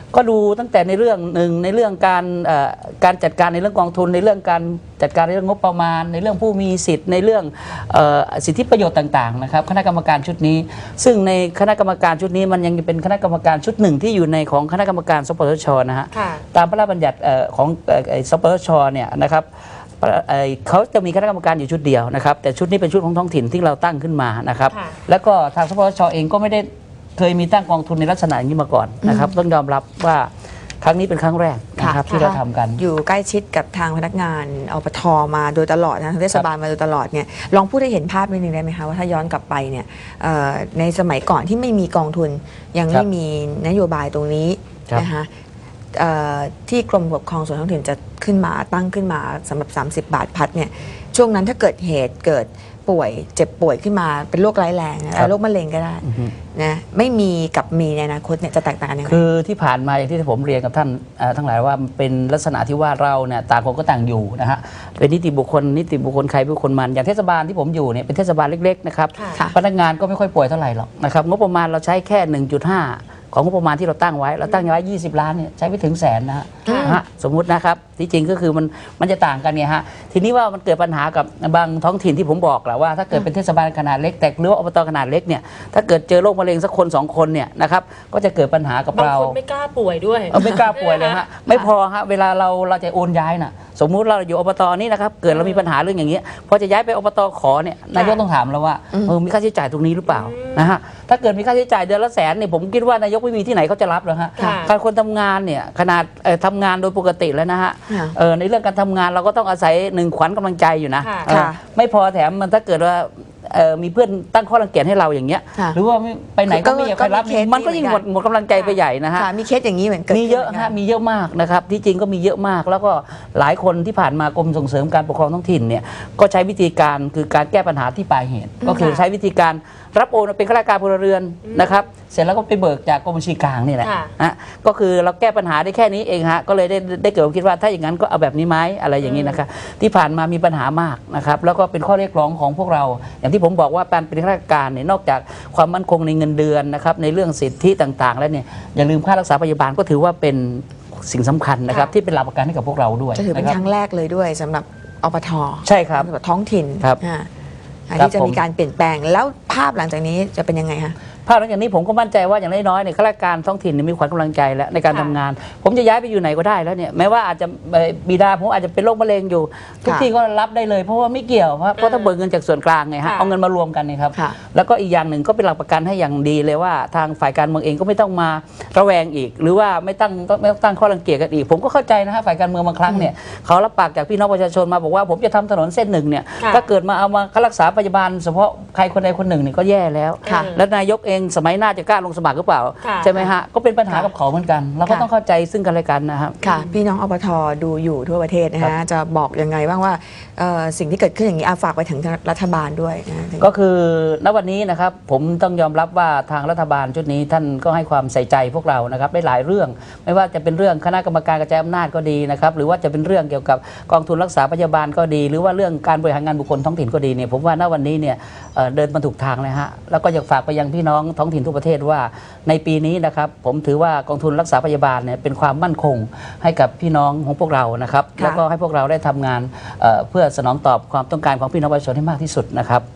ก็ดูตั้งแต่ในเรื่องหนึ่งในเรื่องการเอ่อการจัดการในเรื่องกองทุน ในเรื่องการจัดการในเรื่องงบประมาณ ในเรื่องผู้มีสิทธิ์ในเรื่องเออสิทธิประโยชน์ต่างๆนะครับคณะกรรมการชุดนี้ ซึ่งในคณะกรรมการชุดนี้มันยังเป็นคณะกรรมการชุดหนึ่งที่อยู่ในของคณะกรรมการสปสชนะฮะค่ะตามพระราชบัญญัติเอ่อของเอ่อไอ้สปสชเนี่ยนะครับเอ่อเขาจะมีคณะกรรมการอยู่ชุดเดียวนะครับแต่ชุดนี้เป็นชุดของท้องถิ่นที่เราตั้งขึ้นมานะครับค่ะแล้วก็ทางสปสชเองก็ไม่ได้ เคยมีตั้งกองทุนในลักษณะอย่างนี้มาก่อนนะครับ ต้องยอมรับว่าครั้งนี้เป็นครั้งแรกนะครับค่ะที่เราทำกัน อยู่ใกล้ชิดกับทางพนักงานอปทมาโดยตลอดนะทางเทศบาลมาโดยตลอดเนี่ยลองพูดให้เห็นภาพนิดนึงได้ไหมคะว่าถ้าย้อนกลับไปเนี่ยเอ่อในสมัยก่อนที่ไม่มีกองทุนยังครัไม่บมีนโยบายตรงนี้ครับนะคะเอ่อที่กรมปกครองส่วนท้องถิ่นจะขึ้นมาตั้งขึ้นมาสำหรับ 30 บาทพัดเนี่ยช่วงนั้นถ้าเกิดเหตุเกิด ป่วย เจ็บป่วยขึ้นมาเป็นโรคร้ายแรงนะครับโรคมะเร็งก็ได้นะไม่มีกับมีในอนาคตเนี่ยจะแตกต่างกันยังไงคือที่ผ่านมาอย่างที่ผมเรียนกับท่านเอ่อทั้งหลายว่ามันเป็นลักษณะที่ว่าเราเนี่ยต่างคนก็ต่างอยู่นะฮะเป็นนิติบุคคลนิติบุคคลใครบุคคลมันอย่างเทศบาลที่ผมอยู่เนี่ยเป็นเทศบาลเล็กๆนะครับค่ะค่ะพนักงานก็ไม่ค่อยป่วยเท่าไหร่หรอกนะครับงบประมาณเราใช้แค่ 1.5 ของงบประมาณที่เราตั้งไว้ เราตั้งไว้ 20 ล้านเนี่ยใช้ไม่ถึงแสนนะฮะค่ะฮะสมมุตินะครับที่จริงก็คือมันมันจะต่างกันไงฮะทีนี้ว่ามันเกิดปัญหากับบางท้องถิ่นที่ผมบอกแหละว่าถ้าเกิดเป็นเทศบาลขนาดเล็กแต่หรือว่าอบตขนาดเล็กเนี่ยถ้าเกิดเจอโรคมะเร็งสักคนสองคนเนี่ยนะครับก็จะเกิดปัญหากับบางเราคนไม่กล้าป่วยด้วยเออไม่กล้าป่วยเลยฮะไม่พอฮะเวลาเราเราจะโอนย้ายน่ะ สมมุติเราอยู่อบตนี้นะครับเกิดเรามีปัญหาเรื่องอย่างเงี้ยพอจะย้ายไปอบตขอเนี่ยนายกต้องถามเราว่าเออมีค่าใช้จ่ายตรงนี้หรือเปล่านะฮะถ้าเกิดมีค่าใช้จ่ายเดือนละแสนเนี่ยผมคิดว่านายกไม่มีที่ไหนเขาจะรับหรอกฮะค่ะการคนทำงานเนี่ยขนาดเอ่อทำงานโดยปกติแล้วนะฮะค่ะเออในเรื่องการทำงานเราก็ต้องอาศัยหนึ่งขวัญกำลังใจอยู่นะค่ะเออค่ะไม่พอแถมมันถ้าเกิดว่า เอ่อมีเพื่อนตั้งข้อรังเกียจให้เราอย่างเงี้ย ค่ะหรือว่าไม่ไปไหนก็ไม่อยากไปรับก็มีเคสมันก็ยิ่งหมดหมดกำลังใจไปใหญ่นะฮะ ค่ะมีเคสอย่างนี้เหมือนเกิดมีเยอะขึ้นหนฮะ กัน มีเยอะมากนะครับ ที่จริงก็มีเยอะมาก แล้วก็หลายคนที่ผ่านมากรมส่งเสริมการปกครองท้องถิ่นเนี่ย ก็ใช้วิธีการคือการแก้ปัญหาที่ปลายเหตุ ก็คือใช้วิธีการ รับโอนเป็นข้าราชการพลเรือนนะครับ เสร็จแล้วก็ไปเบิกจากกรมบัญชีกลางนี่แหละค่ะฮะก็คือเราแก้ปัญหาได้แค่นี้เองฮะก็เลยได้ได้เกิดความคิดว่าถ้าอย่างนั้นก็เอาแบบนี้ไหมอะไรอย่างนี้นะครับที่ผ่านมามีปัญหามากนะครับแล้วก็เป็นข้อเรียกร้องของพวกเรา อย่างที่ผมบอกว่าการเป็นข้าราชการเนี่ยนอกจากความมั่นคงในเงินเดือนนะครับในเรื่องสิทธิต่างๆ แล้วเนี่ยอย่าลืมค่ารักษาพยาบาลก็ถือว่าเป็นสิ่งสำคัญนะครับค่ะที่เป็นหลักประกันให้กับพวกเราด้วยจะถือเป็นนะคครัรั้บงแรกเลยด้วยสำหรับอปทใช่ครับสำหรับท้องถิ่นครับอ่าอ่าครับ ที่จะมีการเปลี่ยนแปลงแล้วภาพหลังจากนี้จะเป็นยังไงคะ ภาพหลังจากนี้ผมก็มั่นใจว่าอย่างน้อยๆเนี่ยข้าราชการท้องถิ่นเนี่ยมีขวัญกำลังใจแล้วในการค่ะ ทำงาน ผมจะย้ายไปอยู่ไหนก็ได้แล้วเนี่ยแม้ว่าอาจจะเอ่อบิดาผมอาจจะเป็นโรคมะเร็งอยู่ ทุกค่ะที่ก็รับได้เลยเพราะว่าไม่เกี่ยวเพราะเพราะถ้าเบิกเงินจากส่วนกลางไงฮะค่ะเอาเงินมารวมกันนะครับ ค่ะ แล้วก็อีกอย่างหนึ่งก็เป็นหลักประกันให้อย่างดีเลยว่า ทางฝ่ายการเมืองเองก็ไม่ต้องมาระแวงอีก หรือว่าไม่ตั้งไม่ต้องตั้งข้อรังเกียจกันอีก ผมก็เข้าใจนะฮะฝ่ายการเมืองบางครั้งเนี่ยเขารับปากจากพี่น้องประชาชนมาบอกว่าผมจะทำถนนเส้นหนึ่งเนี่ยค่ะถ้าเกิดมาเอามารักษาพยาบาลเฉพาะใครคนใดคนหนึ่งเนี่ยก็แย่แล้ว ค่ะ แล้วนายกเองสมัยหน้าจะกล้าลงสมัครหรือเปล่า ค่ะใช่ไหมฮะ ก็เป็นปัญหาค่ะกับเขาเหมือนกัน เราก็ค่ะ ต้องเข้าใจซึ่งกันและกันนะครับ ค่ะ พี่น้องอปทดูอยู่ทั่วประเทศนะครัฮะ บ จะบอกยังไงบ้างว่าเอ่อสิ่งที่เกิดขึ้นอย่างนี้อาฝากไปถึงรัฐบาลด้วยนะถึง ก็คือณวันนี้นะครับผมต้องยอมรับว่าทางรัฐบาลชุดนี้ท่านก็ให้ความใส่ใจพวกเรานะครับได้หลายเรื่อง ไม่ว่าจะเป็นเรื่องคณะกรรมการกระจายอำนาจก็ดีนะครับหรือว่าจะเป็นเรื่องเกี่ยวกับกองทุนรักษาพยาบาลก็ดี หรือว่าเรื่องการบริหารงานบุคคลท้องถิ่นก็ดีเนี่ยผมว่าณวันนี้เนี่ยเอ่อเดินมาถูกทางเลยฮะแล้วก็อยากฝากไปยังพี่น้องท้องถิ่นทั่วประเทศว่า ในปีนี้นะครับผมถือว่ากองทุนรักษาพยาบาลเนี่ยเป็นความมั่นคงให้กับพี่น้องของพวกเรานะครับค่ะแล้วก็ให้พวกเราได้ทำงานเอ่อเพื่อสนองตอบความต้องการของพี่น้องประชาชนให้มากที่สุดนะครับ